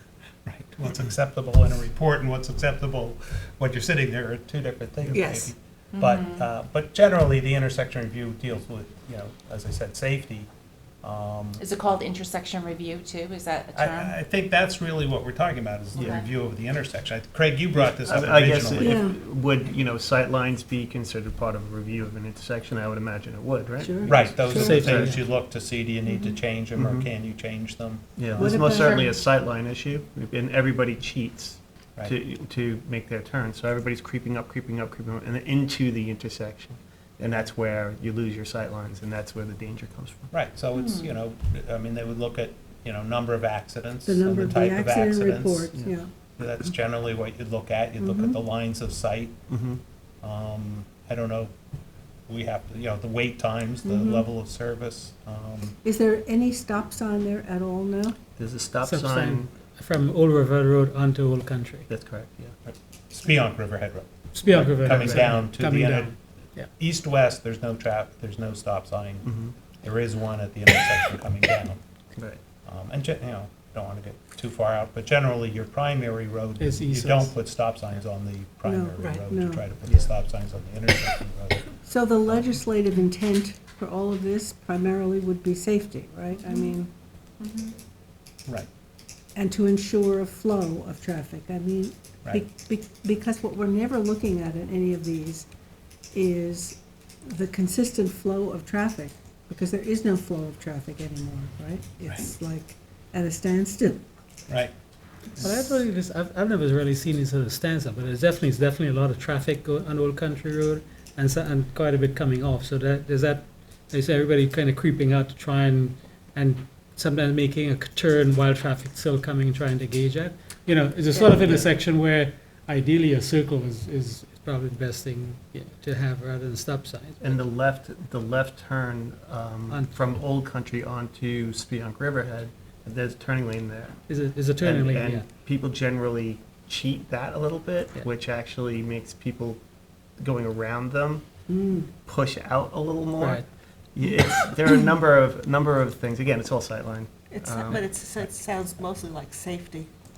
Right, what's acceptable in a report and what's acceptable when you're sitting there are two different things. Yes. Mm-hmm. maybe. But, uh, but generally, the intersection review deals with, you know, as I said, safety. Um, Is it called intersection review too? Is that a I, term? I think that's really what we're talking about, is the Okay. review of the intersection. I- Craig, you brought this up I I guess, originally. Yeah. if- would, you know, sightlines be considered part of a review of an intersection? I would imagine it would, right? Sure. Right, those are the Safety. things you look to see, do you need to change them, or Mhm. can you change them? Yeah, What it's most about- certainly a sightline issue, and everybody cheats Right, to, to make their turn. So everybody's creeping up, creeping up, creeping up, and then into the intersection. And that's where you lose your sightlines, and that's where the danger comes from. right, so it's, you know, I mean, they would look at, you know, number of accidents The and number the of type the of accident accidents. report, yeah. That's generally what you'd look at, you'd look at the lines of sight, Mm-hmm. Um, I don't know, we have, to, you know, the wait times, the level of service, um, Is there any stops on there at all now? There's a stop Stop sign, sign. From Old River Road onto Old Country. that's correct, yeah. Spionk Riverhead Road. It's beyond River. Coming down to the Coming end. down. East-west, there's no trap, there's no stop sign. Mhm. There is one at the intersection coming down. Right. Um, and, gen- you know, don't want to get too far out, but generally, your primary road, Is you east-west. don't put stop signs on the primary right, road. You no. try to put the stop signs on the intersection road. So the legislative intent for all of this primarily would be safety, right? I mean, Mm-hmm. Right, and to ensure a flow of traffic. I mean, be- right. be- because what we're never looking at in any of these is the consistent flow of traffic, because there is no flow of traffic anymore, right? It's like at a standstill. Right, But I thought it is, I've, I've never really seen this sort of stanza, but it's definitely, it's definitely a lot of traffic go on Old Country Road and so, and quite a bit coming off, so that, there's that, they say everybody kind of creeping out to try and, and sometimes making a turn while traffic's still coming, and trying to gauge it. You know, it's a sort of intersection where ideally a circle is, is probably the best thing yeah, to have rather than stop signs. And the left, the left turn um, On- from Old Country onto Spionk Riverhead, there's a turning lane there. Is a, is a turning and, lane, and yeah. people generally cheat that a little bit, Yeah. which actually makes people going around them Mm. push out a little more. Right. Y- It's, there are a number of number of things. Again, it's all sightline. It's, Um, but it's, it sounds mostly like safety.